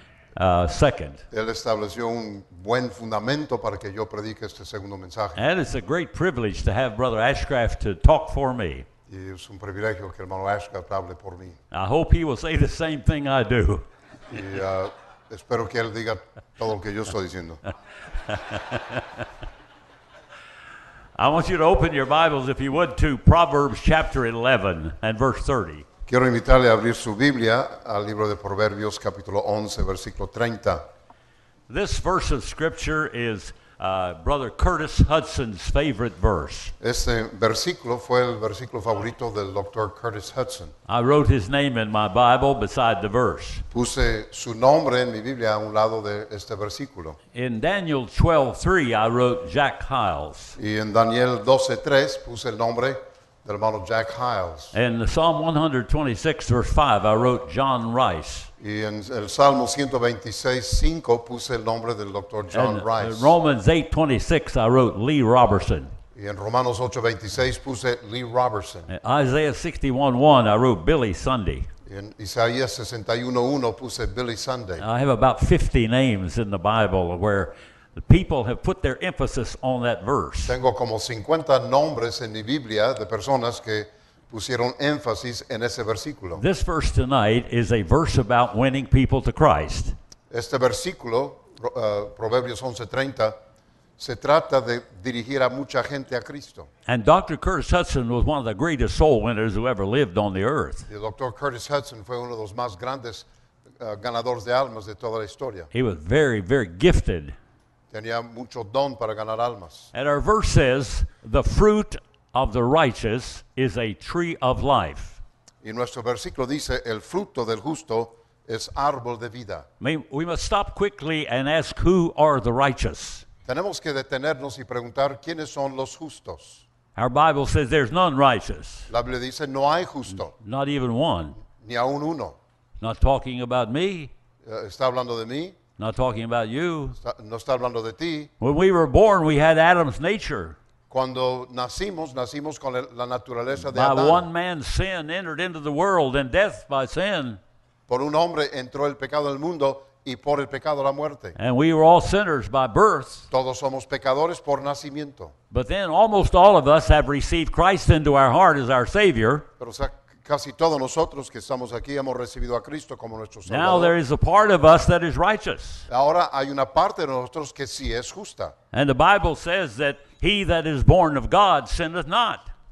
uh, second. Él estableció un buen fundamento para que yo predique este segundo mensaje. And it's a great privilege to have Brother Ashcraft to talk for me. Y es un privilegio que el hermano Ashcraft hable por mí. I hope he will say the same thing I do. Y, uh, Espero que él diga todo lo que yo estoy diciendo. I want you to open your Bibles, if you would, to Proverbs chapter 11 and verse 30. Quiero invitarle a abrir su Biblia al libro de Proverbios capítulo 11 versículo 30. This verse of scripture is uh, Brother Curtis Hudson's favorite verse. Este versículo fue el versículo favorito del doctor Curtis Hudson. I wrote his name in my Bible beside the verse. Puse su nombre en mi Biblia a un lado de este versículo. In Daniel 12:3, I wrote Jack Hiles. Y en Daniel 12.3 puse el nombre del hermano Jack Hiles. In Psalm 126, verse 5, I wrote John Rice. Y en el Salmo 126.5 puse el nombre del doctor John And uh, Rice. Romans 8:26, I wrote Lee Robertson. Y en Romanos 8.26 puse Lee Robertson. In Isaiah 61:1, I wrote Billy Sunday. Y en Isaías 61.1 puse Billy Sunday. I have about 50 names in the Bible where the people have put their emphasis on that verse. Tengo como 50 nombres en mi Biblia de personas que pusieron énfasis en ese versículo. This verse tonight is a verse about winning people to Christ. Este versículo, Pro- eh, Proverbios 11:30, se trata de dirigir a mucha gente a Cristo. And Dr. Curtis Hudson was one of the greatest soul winners who ever lived on the earth. Y el doctor Curtis Hudson fue uno de los más grandes eh, ganadores de almas de toda la historia. He was very, very gifted. Tenía mucho don para ganar almas. And our verse says, The fruit of the righteous is a tree of life. Y nuestro versículo dice, el fruto del justo es árbol de vida. I mean, we must stop quickly and ask, Who are the righteous? Tenemos que detenernos y preguntar quiénes son los justos. Our Bible says there's none righteous, La Biblia dice, no hay justo, not even one. ni aún uno. Not talking about me, Eh, Está hablando de mí, not talking about you. está- no está hablando de ti. When we were born, we had Adam's nature. Cuando nacimos, nacimos con el- la naturaleza de By Adán. one man's sin entered into the world, and death by sin. Por un hombre entró el pecado al mundo y por el pecado la muerte. And we were all sinners by birth. Todos somos pecadores por nacimiento. But then almost all of us have received Christ into our heart as our Savior. Pero sa- casi todos nosotros que estamos aquí hemos recibido a Cristo como nuestro Now there Salvador. is a part of us that is righteous. Ahora hay una parte de nosotros que sí es justa. And the Bible says that he that is born of God sinneth not.